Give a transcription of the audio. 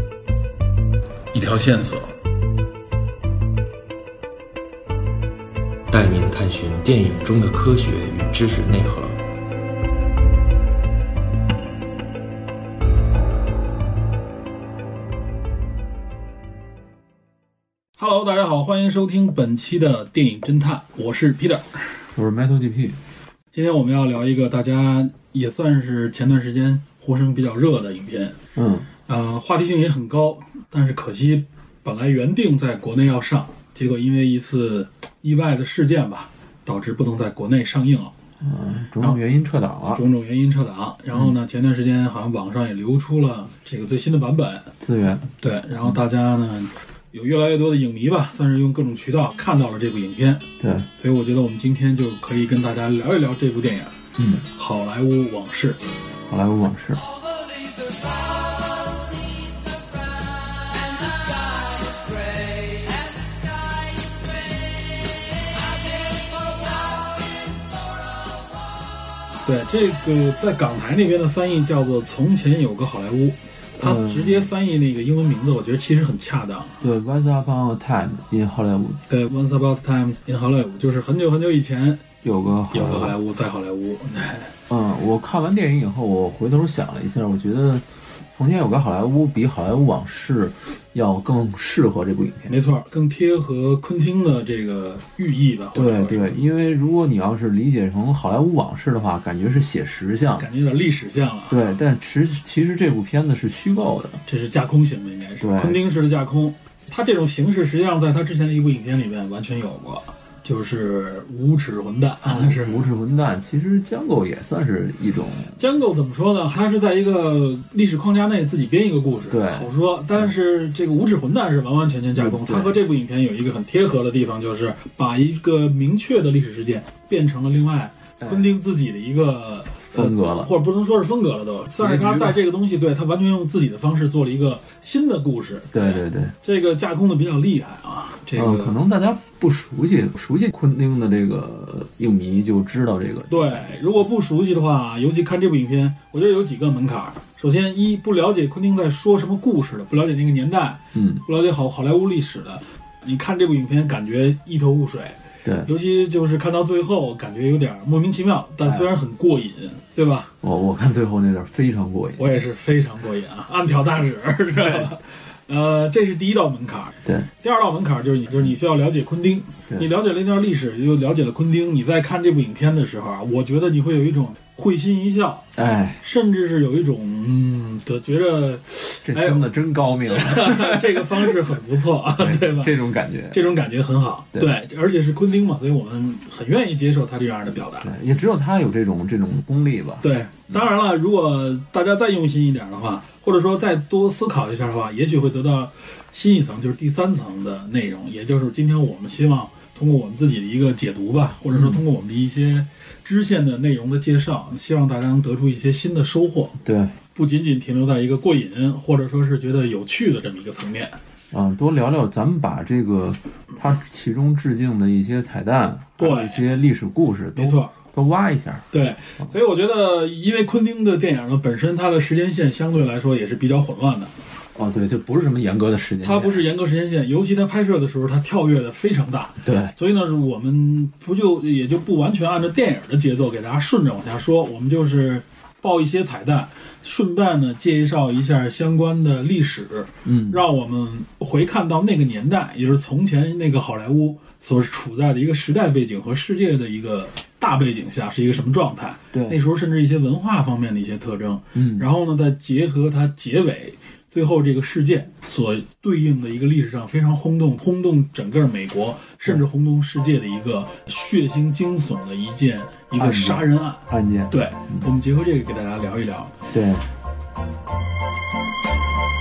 一条线索，带您探寻电影中的科学与知识内核。 Hello，大家好，欢迎收听本期的电影侦探，我是 Peter。我是 Metal DP，今天我们要聊一个大家也算是前段时间呼声比较热的影片，嗯，呃，话题性也很高，但是可惜本来原定在国内要上，结果因为一次嘖意外的事件吧，导致不能在国内上映了，种种原因撤档了，种种原因撤档。然后呢，前段时间好像网上也流出了这个最新的版本，资源，对，然后大家呢有越来越多的影迷吧，算是用各种渠道看到了这部影片，对，所以我觉得我们今天就可以跟大家聊一聊这部电影。嗯， 《好莱坞往事》。好莱坞往事，对，这个在港台那边的翻译叫做《从前有个好莱坞》，它嗯直接翻译那个英文名字，我觉得其实很恰当。啊对，Once Upon a Time in 好莱坞对，Once About Time in 好莱坞，就是很久很久以前有个好有个好莱莱坞，坞，在好莱坞。嗯，我看完电影以后，我回头想了一下，我觉得从前有个好莱坞比好莱坞往事要更适合这部影片。 没错，更贴合昆汀的这个寓意吧。或者对说是对，，因为如果你要是理解成好莱坞往事的话，感觉是写实像，感觉有点历史像了。啊对，但其实其实这部片子是虚构的，这是架空型的，应该是对昆汀式的架空。它这种形式实际上在他之前的一部影片里面完全有过，就是无耻混蛋， 是啊无耻混蛋。其实《江狗》也算是一种， Django 怎么说呢？它是在一个历史框架内自己编一个故事，对好说。但是这个《无耻混蛋》是完完全全架空，对它和这部影片有一个很贴合的地方，就是把一个明确的历史事件变成了另外昆汀自己的一个。呃哎风格了或者不能说是风格了都，但是他结局吧在这个东西，对他完全用自己的方式做了一个新的故事。对对对。这个架空的比较厉害啊，这个、嗯，可能大家不熟悉，熟悉昆汀的这个影迷就知道这个。对，如果不熟悉的话，尤其看这部影片，我觉得有几个门槛儿。首先，一不了解昆汀在说什么故事的，不了解那个年代，嗯，不了解好好莱坞历史的，你看这部影片感觉一头雾水，对尤其就是看到最后，感觉有点莫名其妙，但虽然很过瘾，对吧？我我看最后那段非常过瘾。我也是非常过瘾啊，暗挑大指，知道吧？呃，这是第一道门槛儿。对第二道门槛儿就是你，就是你需要了解昆汀，对你了解了一段历史，又了解了昆汀，你在看这部影片的时候啊，我觉得你会有一种会心一笑，哎，甚至是有一种嗯，就觉着这哎孙子真高明， 这个方式很不错， 对吧？这种感觉。这种感觉很好，对而且是昆汀嘛，所以我们很愿意接受他这样的表达。对，也只有他有这种这种功力吧。对，当然了，如果大家再用心一点的话，或者说再多思考一下的话，也许会得到新一层，就是第三层的内容，也就是今天我们希望通过我们自己的一个解读吧，或者说通过我们的一些支线的内容的介绍，希望大家能得出一些新的收获，对，不仅仅停留在一个过瘾或者说是觉得有趣的这么一个层面。嗯，多聊聊，咱们把这个他其中致敬的一些彩蛋，对还有一些历史故事，都没错，都挖一下。对，所以我觉得，因为昆汀的电影呢，本身它的时间线相对来说也是比较混乱的，哦，对，这不是什么严格的时间线，它不是严格时间线，尤其它拍摄的时候，它跳跃的非常大，对，所以呢，我们不就也就不完全按照电影的节奏给大家顺着往下说，我们就是爆一些彩蛋，顺便呢介绍一下相关的历史，嗯，让我们回看到那个年代，也就是从前那个好莱坞所处在的一个时代背景和世界的一个大背景下是一个什么状态。那对，时候甚至一些文化方面的一些特征，嗯，然后呢，再结合它结尾最后这个事件所对应的一个历史上非常轰动、轰动整个美国，甚嗯至轰动世界的一个血腥惊悚的一件一个案件嗯杀人案。案件，对，我们结合这个给大家聊一聊。对，